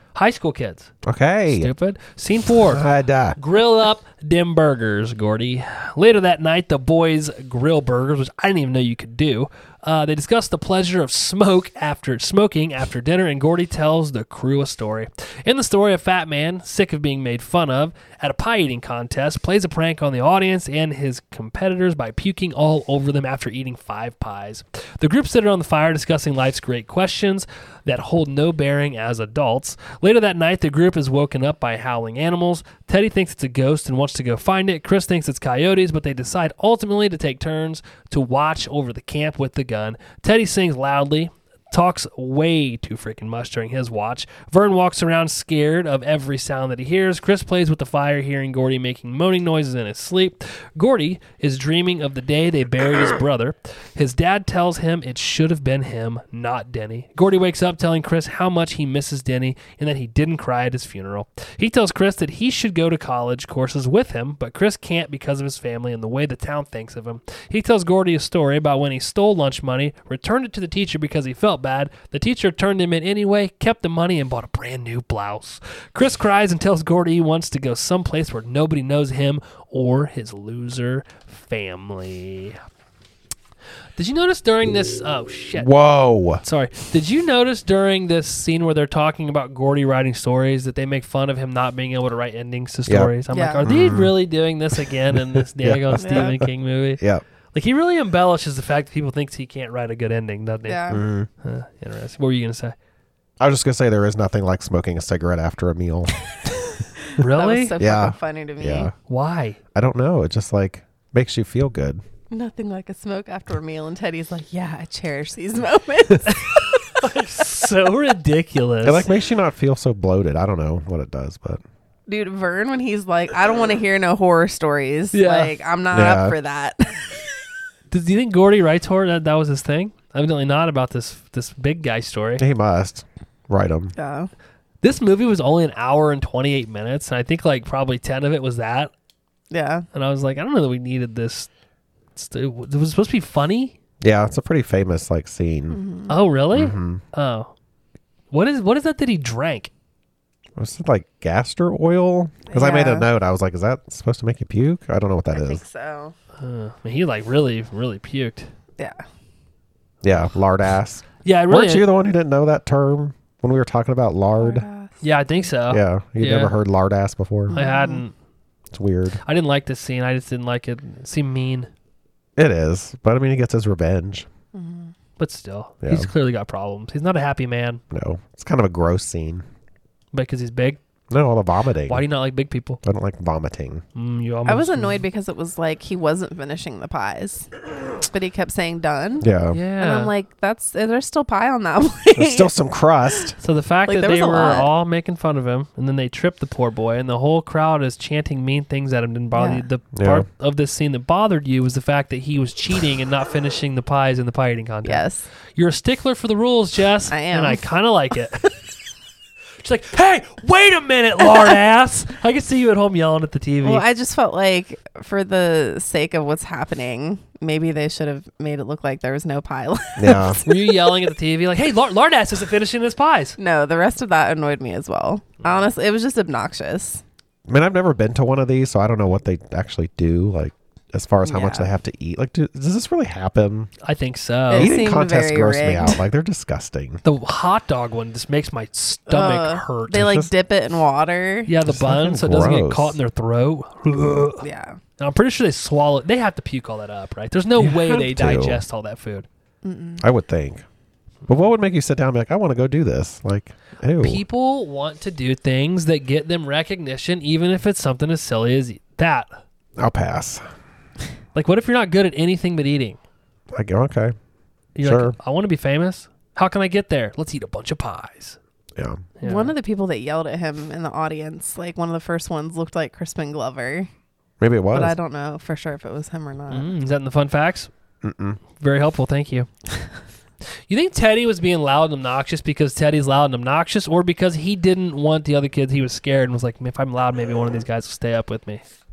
High school kids. Okay. uh, Stupid. Scene four. I die. Grill up them burgers, Gordy. Later that night, the boys grill burgers, which I didn't even know you could do. Uh, they discuss the pleasure of smoke after smoking after dinner, and Gordy tells the crew a story. In the story, a fat man, sick of being made fun of at a pie eating contest, plays a prank on the audience and his competitors by puking all over them after eating five pies. The group sit around the fire discussing life's great questions that hold no bearing as adults. Later that night, the group is woken up by howling animals. Teddy thinks it's a ghost and wants to go find it. Chris thinks it's coyotes, but they decide ultimately to take turns to watch over the camp with the gun. Teddy sings loudly. Talks way too freaking much during his watch. Vern walks around scared of every sound that he hears. Chris plays with the fire, hearing Gordy making moaning noises in his sleep. Gordy is dreaming of the day they buried his brother. His dad tells him it should have been him, not Denny. Gordy wakes up telling Chris how much he misses Denny and that he didn't cry at his funeral. He tells Chris that he should go to college courses with him, but Chris can't because of his family and the way the town thinks of him. He tells Gordy a story about when he stole lunch money, returned it to the teacher because he felt bad. The teacher turned him in anyway, kept the money, and bought a brand new blouse. Chris cries and tells Gordy he wants to go someplace where nobody knows him or his loser family. Did you notice during this? Oh shit! Whoa. Sorry. Did you notice during this scene where they're talking about Gordy writing stories that they make fun of him not being able to write endings to Yeah. stories? I'm like, Yeah. are they really doing this again in this Yeah. daggone Stephen King movie? Yep. Like he really embellishes the fact that people thinks he can't write a good ending, doesn't he? Yeah. Mm. Huh, interesting. What were you gonna say? I was just gonna say there is nothing like smoking a cigarette after a meal. That Really? was so Yeah. fucking funny to me. yeah. Why? I don't know. It just like makes you feel good. Nothing like a smoke after a meal. And Teddy's like, yeah, I cherish these moments. so ridiculous. It like makes you not feel so bloated. I don't know what it does, but Dude, Vern, when he's like, I don't want to hear no horror stories. Yeah. Like, I'm not Yeah. up for that. Does- do you think Gordy writes horror? That, that was his thing? Evidently not about this this big guy story. he must write them. yeah. This movie was only an hour and twenty eight minutes, and I think like probably ten of it was that. Yeah. and I was like, I don't know that we needed this. St- It was supposed to be funny. Yeah, it's a pretty famous like scene. Mm-hmm. Oh, really? Mm-hmm. Oh, what is what is that that he drank? Was it like castor oil? Because I made a Yeah. note. I was like, is that supposed to make you puke? I don't know what that is. I think so. Uh, I mean, he like really, really puked. Yeah. Yeah, lard ass. Yeah, I really. Weren't you the one who didn't know that term when we were talking about lard? yeah, I think so. Yeah, you Yeah. never heard lard ass before. I hadn't. It's weird. I didn't like this scene. I just didn't like it. It seemed mean, It is, but I mean, he gets his revenge. but still, Yeah. he's clearly got problems. He's not a happy man. No, it's kind of a gross scene. because he's big. No, all the vomiting. Why do you not like big people? I don't like vomiting. Mm, you almost, I was annoyed because it was like he wasn't finishing the pies, but he kept saying done. Yeah. Yeah. And I'm like, that's there's still pie on that There's plate. still some crust. so the fact like, that there they was a were lot. all making fun of him, and then they tripped the poor boy, and the whole crowd is chanting mean things at him didn't bother Yeah. you. The Yeah. part of this scene that bothered you was the fact that he was cheating and not finishing the pies in the pie eating contest. yes. You're a stickler for the rules, Jess. I am. And I kind of like it. She's like, hey, wait a minute, lard ass. I can see you at home yelling at the TV. Well, I just felt like for the sake of what's happening, maybe they should have made it look like there was no pie left. Yeah. Were you yelling at the TV like, hey, lard, lard ass isn't finishing his pies? No, the rest of that annoyed me as well. Honestly, it was just obnoxious. I mean, I've never been to one of these, so I don't know what they actually do. Like, as far as how much Yeah. they have to eat. Like, do, does this really happen? I think so. It Eating seemed contests very gross me rigged. out. Like, they're disgusting. The hot dog one just makes my stomach Ugh. hurt. Uh, They like just- dip it in water. yeah, the It's bun, fucking so it doesn't get gross. caught in their throat. and Yeah. I'm pretty sure they swallow. They have to puke all that up, right? There's no You way have they to. digest all that food. I would think. But what would make you sit down and be like, I want to go do this? Like, ew. People want to do things that get them recognition, even if it's something as silly as that. I'll pass. Like, what if you're not good at anything but eating? I go, okay. You're Sure. like, I want to be famous. How can I get there? Let's eat a bunch of pies. Yeah. Yeah. One of the people that yelled at him in the audience, like one of the first ones, looked like Crispin Glover, Maybe it but I was. don't know for sure if it was him or not. Mm, is that in the fun facts? Mm-mm. Very helpful. Thank you. you think Teddy was being loud and obnoxious because Teddy's loud and obnoxious, or because he didn't want the other kids? He was scared and was like, if I'm loud, maybe one of these guys will stay up with me.